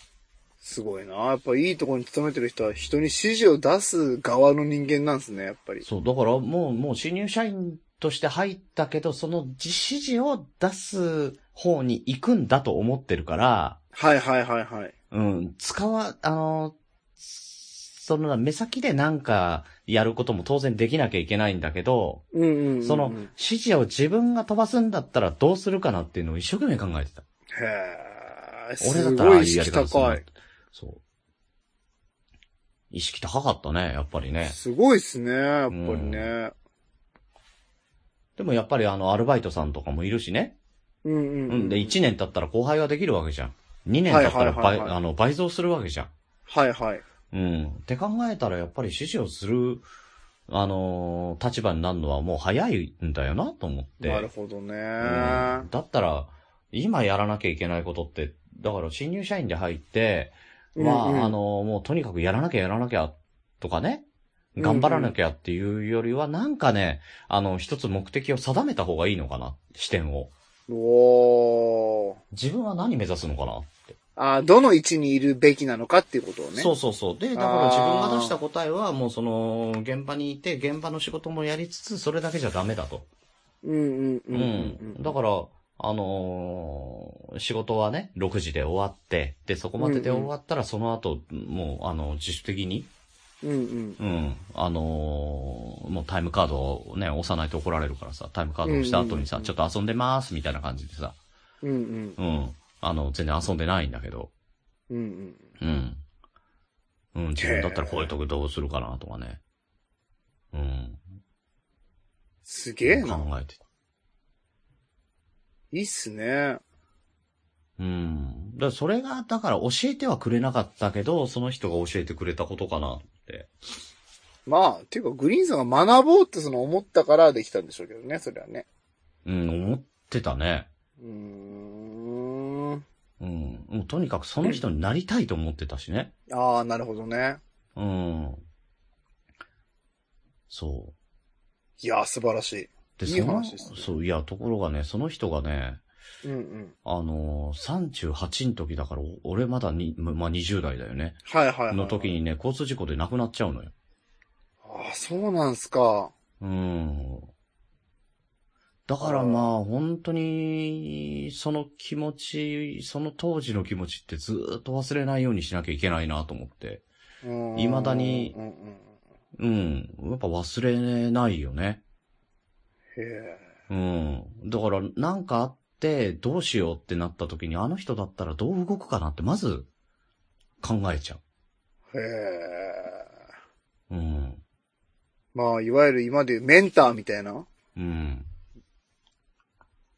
すごいな。やっぱいいとこに勤めてる人は人に指示を出す側の人間なんですね、やっぱり。そう、だからもう、もう新入社員として入ったけど、その実指示を出す方に行くんだと思ってるから、はいはいはいはい。うん、使わ、あの、その目先でなんかやることも当然できなきゃいけないんだけど、うんうんうんうん。そのへ指示を自分が飛ばすんだったらどうするかなっていうのを一生懸命考えてた。え。俺だすったらあごあい意いうやり識方する高。ないそう。意識高かったね、やっぱりね。すごいっすね、やっぱりね。でもやっぱりあの、アルバイトさんとかもいるしね。うんうんう、うんん。で、1年経ったら後輩ができるわけじゃん。2年経ったら倍、はいはいはいはいあの倍増するわけじゃはいはい。ん。うん。って考えたら、やっぱり指示をする、あのー立場になるのはもう早いんだよなと思って。なるほどね。うんだったら、今やらなきゃいけないことって、だから新入社員で入って、まあ、うんうんあのーもうとにかくやらなきゃやらなきゃとかね、頑張らなきゃっていうよりは、なんかね、あの、一つ目的を定めた方がいいのかな、視点を。おー。自分は何目指すのかなって。あーどの位置にいるべきなのかっていうことをね。そうそうそう。で、だから自分が出した答えは、もうその、現場にいて、現場の仕事もやりつつ、それだけじゃダメだと。うんうんう。うんんうん。だから、あのー仕事はね、6時で終わって、で、そこまでで終わったら、その後、もう、あの、自主的に、うんうん。うん、あのーもうタイムカードをね、押さないと怒られるからさ、タイムカードを押した後にさ、うんうんちょっと遊んでます、みたいな感じでさ、うんうん。うん、あの、全然遊んでないんだけど、うんうん。うん。うん、自分だったらこういうとこどうするかなとかね。うん。すげえな。考えて。いいっすね。うん。だからそれが、だから教えてはくれなかったけど、その人が教えてくれたことかなって。まあ、っていうか、グリーンさんが学ぼうってその思ったからできたんでしょうけどね、それはね。うん、思ってたね。うーん。うん。もうとにかくその人になりたいと思ってたしね。ああ、なるほどね。うん。そう。いやー、素晴らしい。で、いいその話ですねそう、いや、ところがね、その人がね、うんうん。あのー、38の時だから、お俺まだに、ままあ、20代だよね。はいはい、はい。の時にね、交通事故で亡くなっちゃうのよ。ああ、そうなんすか。うん。だからまあ、本当に、その気持ち、その当時の気持ちってずーっと忘れないようにしなきゃいけないなと思って。うん未だにうんうん。うん。やっぱ忘れないよね。へえ。うん。だから、なんかあって、どうしようってなった時に、あの人だったらどう動くかなって、まず、考えちゃへえ。う。うん。まあ、いわゆる今でいうメンターみたいな。うん。